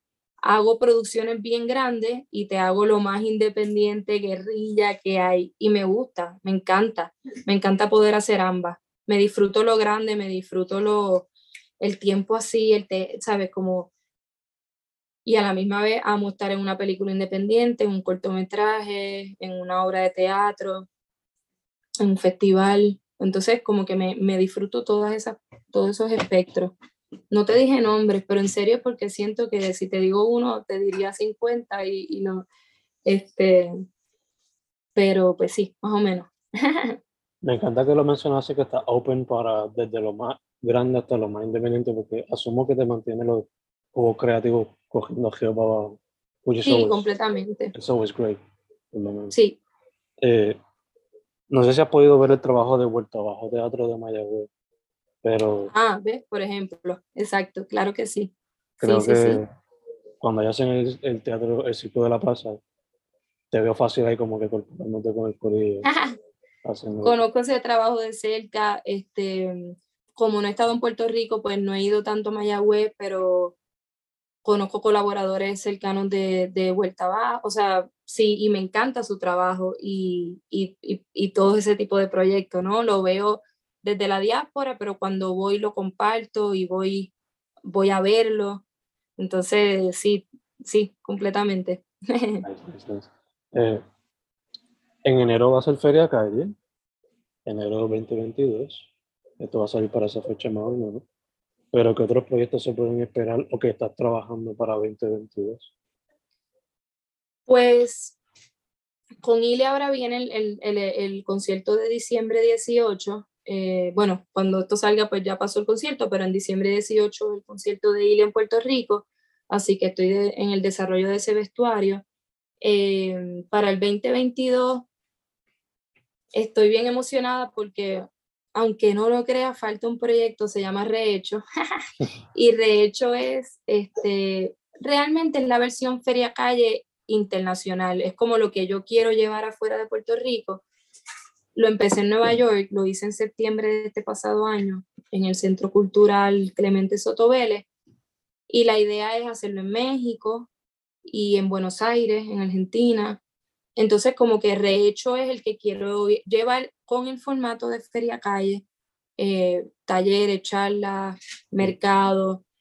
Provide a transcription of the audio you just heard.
hago producciones bien grandes y te hago lo más independiente, guerrilla que hay. Y me gusta, me encanta. Me encanta poder hacer ambas. Me disfruto lo grande, me disfruto lo, el tiempo así, el te, ¿sabes? Como... Y a la misma vez amo estar en una película independiente, en un cortometraje, en una obra de teatro, en un festival. Entonces, como que me, me disfruto todas esas, todos esos espectros. No te dije nombres, pero en serio porque siento que si te digo uno, te diría 50 y, y no. Este, pero pues sí, más o menos. Me encanta que lo mencionaste que está open para desde lo más grande hasta lo más independiente, porque asumo que te mantiene lo como creativo cogiendo geo para abajo. Sí, completamente. It's always great. Sí. Eh, no sé si has podido ver el trabajo de Vuelta Abajo, Teatro de Mayagüez, pero... Ah, ¿ves? Por ejemplo, exacto, claro que sí. Creo sí, que sí, sí. cuando ya hacen el, el, teatro, el circo de la plaza, te veo fácil ahí como que corporándote con el corillo. haciendo... Conozco ese trabajo de cerca, este, como no he estado en Puerto Rico, pues no he ido tanto a Mayagüez, pero conozco colaboradores cercanos de, de Vuelta Abajo, o sea, sí, y me encanta su trabajo y, y, y, y, todo ese tipo de proyectos, ¿no? Lo veo desde la diáspora, pero cuando voy lo comparto y voy, voy a verlo. Entonces, sí, sí, completamente. eh, en enero va a ser Feria Calle, enero 2022. Esto va a salir para esa fecha más o menos. Pero ¿qué otros proyectos se pueden esperar o que estás trabajando para 2022? Pues con Ile ahora viene el, el, el, el, concierto de diciembre 18. Eh, bueno, cuando esto salga, pues ya pasó el concierto, pero en diciembre 18 el concierto de Ile en Puerto Rico. Así que estoy de, en el desarrollo de ese vestuario. Eh, para el 2022 estoy bien emocionada porque aunque no lo crea, falta un proyecto, se llama Rehecho. y Rehecho es, este, realmente es la versión Feria Calle internacional. Es como lo que yo quiero llevar afuera de Puerto Rico. Lo empecé en Nueva York, lo hice en septiembre de este pasado año en el Centro Cultural Clemente Soto Vélez. Y la idea es hacerlo en México y en Buenos Aires, en Argentina. Entonces, como que Rehecho es el que quiero llevar con el formato de Feria Calle, eh, talleres, charlas, mercados,